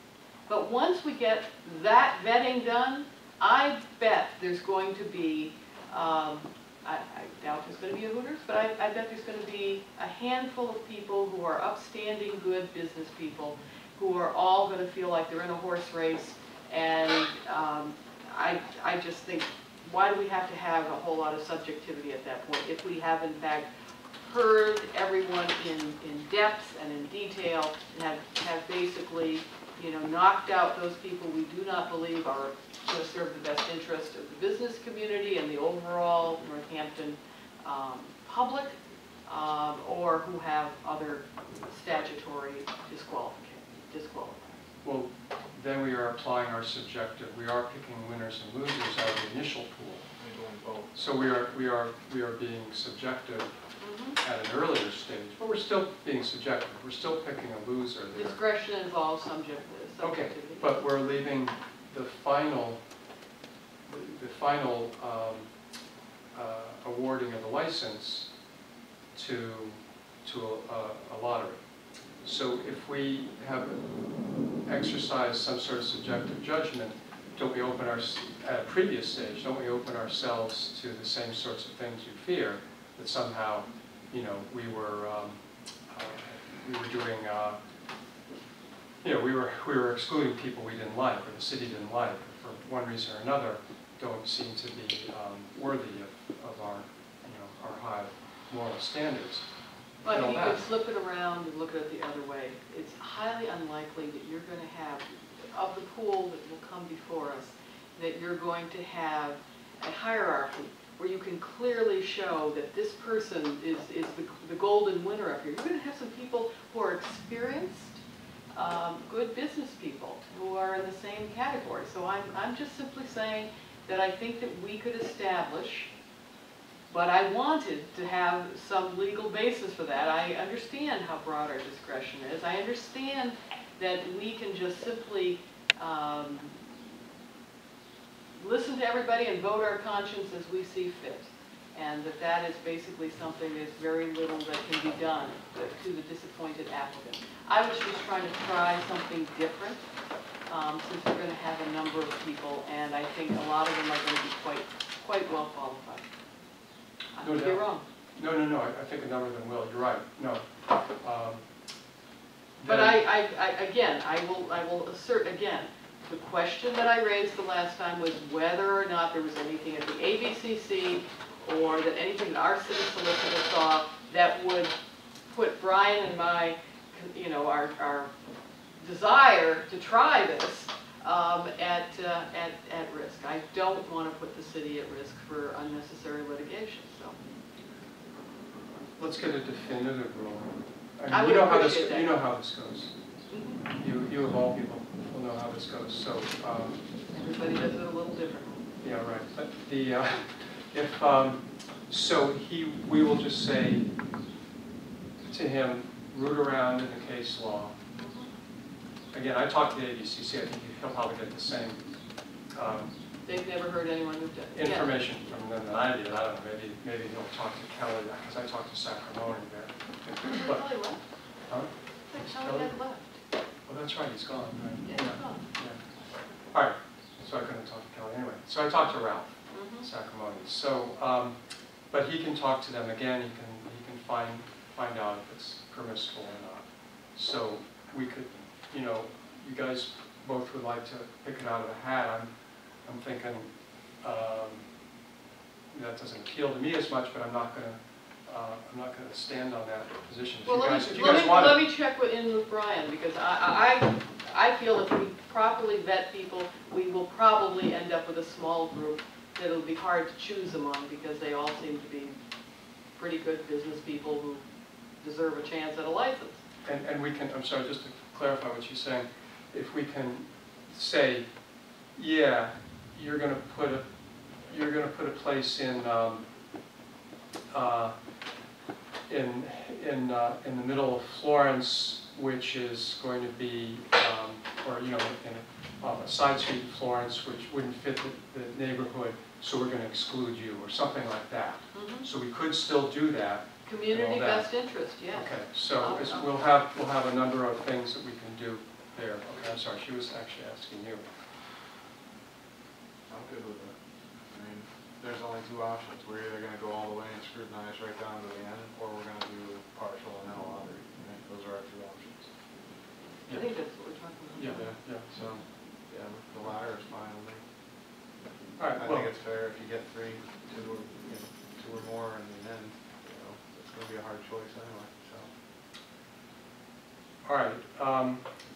But once we get that vetting done, I bet there's going to be, um, I, I doubt there's gonna be a Hooters, but I, I bet there's gonna be a handful of people who are upstanding, good business people, who are all gonna feel like they're in a horse race, and, um, I, I just think, why do we have to have a whole lot of subjectivity at that point, if we have in fact heard everyone in, in depth and in detail, and have, have basically, you know, knocked out those people we do not believe are going to serve the best interest of the business community and the overall Northampton um, public, um, or who have other statutory disqualifica- disqualifiers. Well, then we are applying our subjective, we are picking winners and losers out of the initial pool. We're doing both. So we are, we are, we are being subjective at an earlier stage, but we're still being subjective, we're still picking a loser there. Discretion involves subject, Okay, but we're leaving the final, the- the final um, uh, awarding of the license to, to a- a lottery. So if we have exercised some sort of subjective judgment, don't we open our, at a previous stage, don't we open ourselves to the same sorts of things you fear? That somehow, you know, we were, um, uh, we were doing, uh, you know, we were, we were excluding people we didn't like, or the city didn't like, for one reason or another, don't seem to be um, worthy of, of our, you know, our high moral standards. But if you could flip it around and look at it the other way, it's highly unlikely that you're going to have, of the pool that will come before us, that you're going to have a hierarchy where you can clearly show that this person is, is the, the golden winner up here. You're going to have some people who are experienced, um, good business people who are in the same category. So I'm, I'm just simply saying that I think that we could establish but I wanted to have some legal basis for that. I understand how broad our discretion is. I understand that we can just simply um, listen to everybody and vote our conscience as we see fit. And that that is basically something there's very little that can be done to the disappointed applicant. I was just trying to try something different, um, since we're going to have a number of people, and I think a lot of them are going to be quite, quite well qualified. I No could be wrong. No, no, no, I I think a number of them will, you're right, no. Um, But I, I, I, again, I will, I will assert again, the question that I raised the last time was whether or not there was anything at the ABCC or that anything that our city solicitor saw that would put Brian and my, you know, our, our desire to try this um, at, uh, at, at risk. I don't want to put the city at risk for unnecessary litigation. Let's get a definitive rule. mean, I you know how this, that. You know how this goes. You, you of all people will know how this goes, so, um, Everybody does it a little differently. yeah, right. But the, uh, if, um, so he, we will just say to him, root around in the case law. Again, I talked to the ABCC, I think he'll probably get the same um, They've never heard anyone who've done it. Yeah. information from them that I did. I don't know, maybe, maybe he'll talk to Kelly, because I talked to Sacramone there. But, Kelly left. huh? Kelly had left. Well, that's right, he's gone, right? Yeah, he's gone. yeah. All right, so I couldn't talk to Kelly anyway. So I talked to Ralph Mhm. Sacramone. So, um, but he can talk to them again, he can, he can find, find out if it's permissible or not. So we could, you know, you guys both would like to pick it out of the hat, I'm, I'm thinking, um, that doesn't appeal to me as much, but I'm not gonna, uh, I'm not gonna stand on that position. If Well, you let guys, me, let me, let me check with, in with Brian, because I, I, I feel if we properly vet people, we will probably end up with a small group that it'll be hard to choose among, because they all seem to be pretty good business people who deserve a chance at a license. and, and we can, I'm sorry, just to clarify what she's saying, if we can say, yeah, you're gonna put a, you're gonna put a place in, um, uh, in, in, uh, in the middle of Florence, which is going to be, um, or, you know, in a, uh, a side street in Florence, which wouldn't fit the, the neighborhood, so we're gonna exclude you, or something like that. Mhm. So we could still do that, Community best interest, yeah. Okay, so we'll have, we'll have a number of things that we can do there. Okay, I'm sorry, she was actually asking you. I'm good with it. I mean, there's only two options. We're either gonna go all the way and scrutinize right down to the end, or we're gonna do partial and then a lottery. I think those are our two options. I think that's what we're talking about. Yeah, yeah. So, yeah, the latter is fine with me. All right, I well, think it's fair if you get three, two or, you know, two or more in the end, you know, it's gonna be a hard choice anyway, so. all right. um,